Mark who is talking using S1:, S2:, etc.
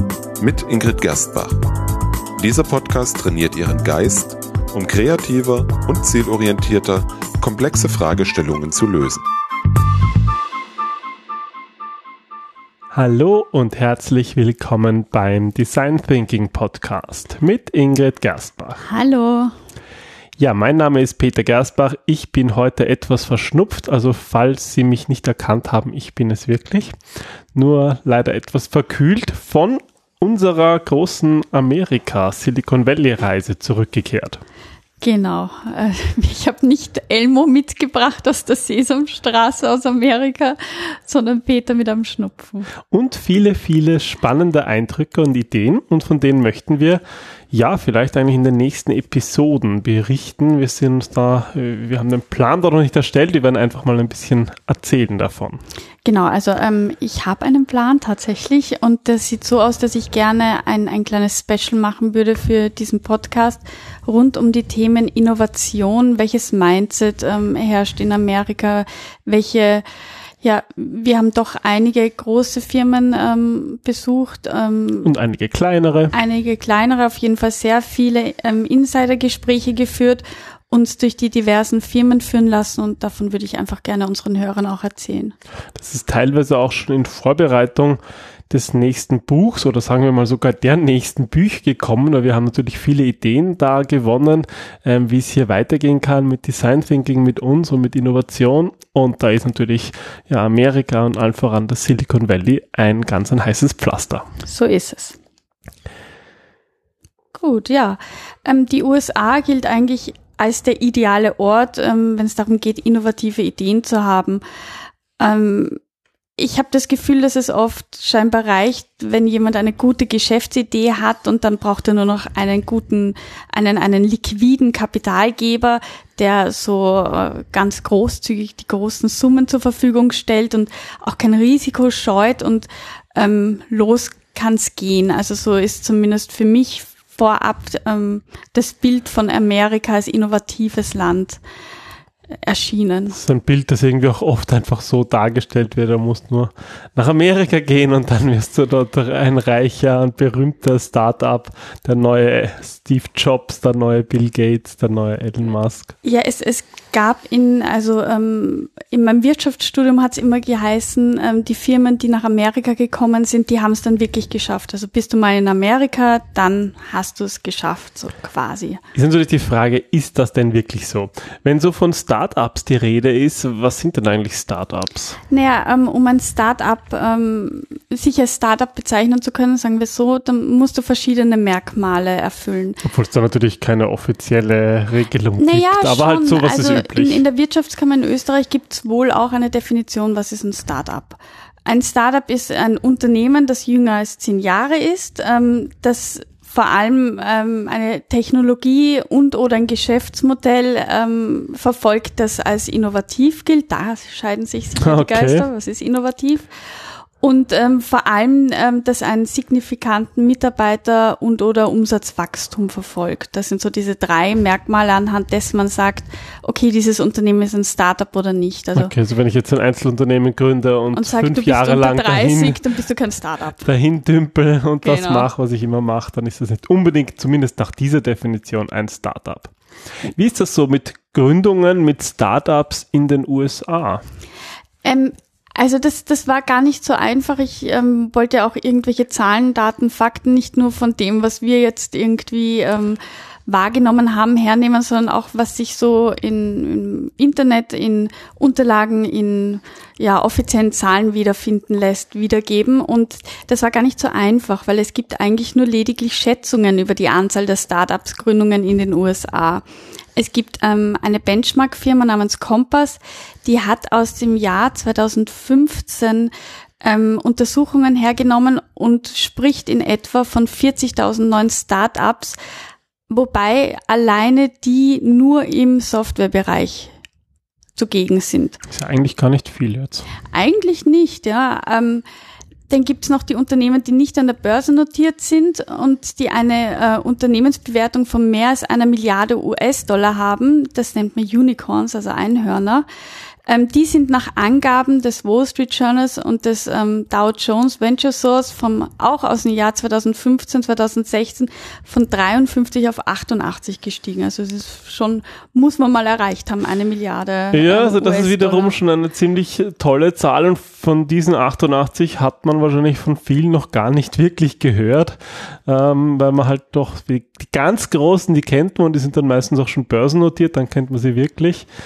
S1: Mit Ingrid Gerstbach. Dieser Podcast trainiert Ihren Geist, um kreativer und zielorientierter komplexe Fragestellungen zu lösen.
S2: Hallo und herzlich willkommen beim Design Thinking Podcast mit Ingrid Gerstbach.
S3: Hallo.
S2: Ja, mein Name ist Peter Gersbach. Ich bin heute etwas verschnupft, also falls Sie mich nicht erkannt haben, ich bin es wirklich. Nur leider etwas verkühlt von unserer großen Amerika Silicon Valley Reise zurückgekehrt.
S3: Genau. Äh, ich habe nicht Elmo mitgebracht aus der Sesamstraße aus Amerika, sondern Peter mit einem Schnupfen.
S2: Und viele, viele spannende Eindrücke und Ideen und von denen möchten wir ja, vielleicht eigentlich in den nächsten Episoden berichten. Wir sind da, äh, wir haben den Plan da noch nicht erstellt, wir werden einfach mal ein bisschen erzählen davon.
S3: Genau, also ähm, ich habe einen Plan tatsächlich und das sieht so aus, dass ich gerne ein, ein kleines Special machen würde für diesen Podcast rund um die Themen Innovation, welches Mindset ähm, herrscht in Amerika, welche ja, wir haben doch einige große Firmen ähm, besucht.
S2: Ähm, und einige kleinere.
S3: Einige kleinere, auf jeden Fall sehr viele ähm, Insidergespräche geführt, uns durch die diversen Firmen führen lassen und davon würde ich einfach gerne unseren Hörern auch erzählen.
S2: Das ist teilweise auch schon in Vorbereitung des nächsten Buchs oder sagen wir mal sogar der nächsten Bücher gekommen, weil wir haben natürlich viele Ideen da gewonnen, ähm, wie es hier weitergehen kann mit Design Thinking, mit uns und mit Innovation. Und da ist natürlich ja Amerika und allen voran das Silicon Valley ein ganz ein heißes Pflaster.
S3: So ist es. Gut, ja. Ähm, die USA gilt eigentlich als der ideale Ort, ähm, wenn es darum geht, innovative Ideen zu haben. Ähm, ich habe das Gefühl, dass es oft scheinbar reicht, wenn jemand eine gute Geschäftsidee hat und dann braucht er nur noch einen guten, einen, einen liquiden Kapitalgeber, der so äh, ganz großzügig die großen Summen zur Verfügung stellt und auch kein Risiko scheut und ähm, los kann's gehen. Also so ist zumindest für mich vorab ähm, das Bild von Amerika als innovatives Land erschienen.
S2: Das ist ein Bild, das irgendwie auch oft einfach so dargestellt wird. Du musst nur nach Amerika gehen und dann wirst du dort ein reicher und berühmter Startup, der neue Steve Jobs, der neue Bill Gates, der neue Elon Musk.
S3: Ja, es, es gab in, also ähm, in meinem Wirtschaftsstudium hat es immer geheißen, ähm, die Firmen, die nach Amerika gekommen sind, die haben es dann wirklich geschafft. Also bist du mal in Amerika, dann hast du es geschafft, so quasi.
S2: Ist natürlich die Frage, ist das denn wirklich so? Wenn so von Startups die Rede ist, was sind denn eigentlich Startups?
S3: Naja, ähm, um ein Startup, ähm, sich als Startup bezeichnen zu können, sagen wir so, dann musst du verschiedene Merkmale erfüllen.
S2: Obwohl es da natürlich keine offizielle Regelung naja, gibt, aber halt schon. halt sowas also, ist
S3: üblich. In, in der Wirtschaftskammer in Österreich gibt es wohl auch eine Definition, was ist ein Startup. Ein Startup ist ein Unternehmen, das jünger als zehn Jahre ist, ähm, das vor allem ähm, eine Technologie und oder ein Geschäftsmodell ähm, verfolgt, das als innovativ gilt. Da scheiden sich sicher okay. die Geister. Was ist innovativ? Und ähm, vor allem, ähm, dass einen signifikanten Mitarbeiter- und oder Umsatzwachstum verfolgt. Das sind so diese drei Merkmale, anhand dessen man sagt, okay, dieses Unternehmen ist ein Startup oder nicht.
S2: Also, okay, also wenn ich jetzt ein Einzelunternehmen gründe und, und sag, fünf Jahre lang 30, dahin,
S3: dann bist du kein Startup.
S2: Dahin dümpel und genau. das mache, was ich immer mache, dann ist das nicht unbedingt, zumindest nach dieser Definition, ein Startup. Wie ist das so mit Gründungen, mit Startups in den USA?
S3: Ähm, also das, das war gar nicht so einfach. Ich ähm, wollte auch irgendwelche Zahlen, Daten, Fakten nicht nur von dem, was wir jetzt irgendwie ähm, wahrgenommen haben, hernehmen, sondern auch, was sich so in, im Internet, in Unterlagen, in ja, offiziellen Zahlen wiederfinden lässt, wiedergeben. Und das war gar nicht so einfach, weil es gibt eigentlich nur lediglich Schätzungen über die Anzahl der Startups-Gründungen in den USA. Es gibt ähm, eine Benchmark-Firma namens Compass, die hat aus dem Jahr 2015 ähm, Untersuchungen hergenommen und spricht in etwa von 40.000 neuen Startups, wobei alleine die nur im Softwarebereich zugegen sind.
S2: Das ist ja eigentlich gar nicht viel jetzt.
S3: Eigentlich nicht, ja. Ähm, dann gibt's noch die Unternehmen, die nicht an der Börse notiert sind und die eine äh, Unternehmensbewertung von mehr als einer Milliarde US-Dollar haben. Das nennt man Unicorns, also Einhörner. Ähm, die sind nach Angaben des Wall Street Journals und des ähm, Dow Jones Venture Source vom, auch aus dem Jahr 2015, 2016 von 53 auf 88 gestiegen. Also es ist schon, muss man mal erreicht haben, eine Milliarde.
S2: Ja, ähm, also das ist wiederum schon eine ziemlich tolle Zahl und von diesen 88 hat man wahrscheinlich von vielen noch gar nicht wirklich gehört, ähm, weil man halt doch die, die ganz großen, die kennt man und die sind dann meistens auch schon börsennotiert, dann kennt man sie wirklich.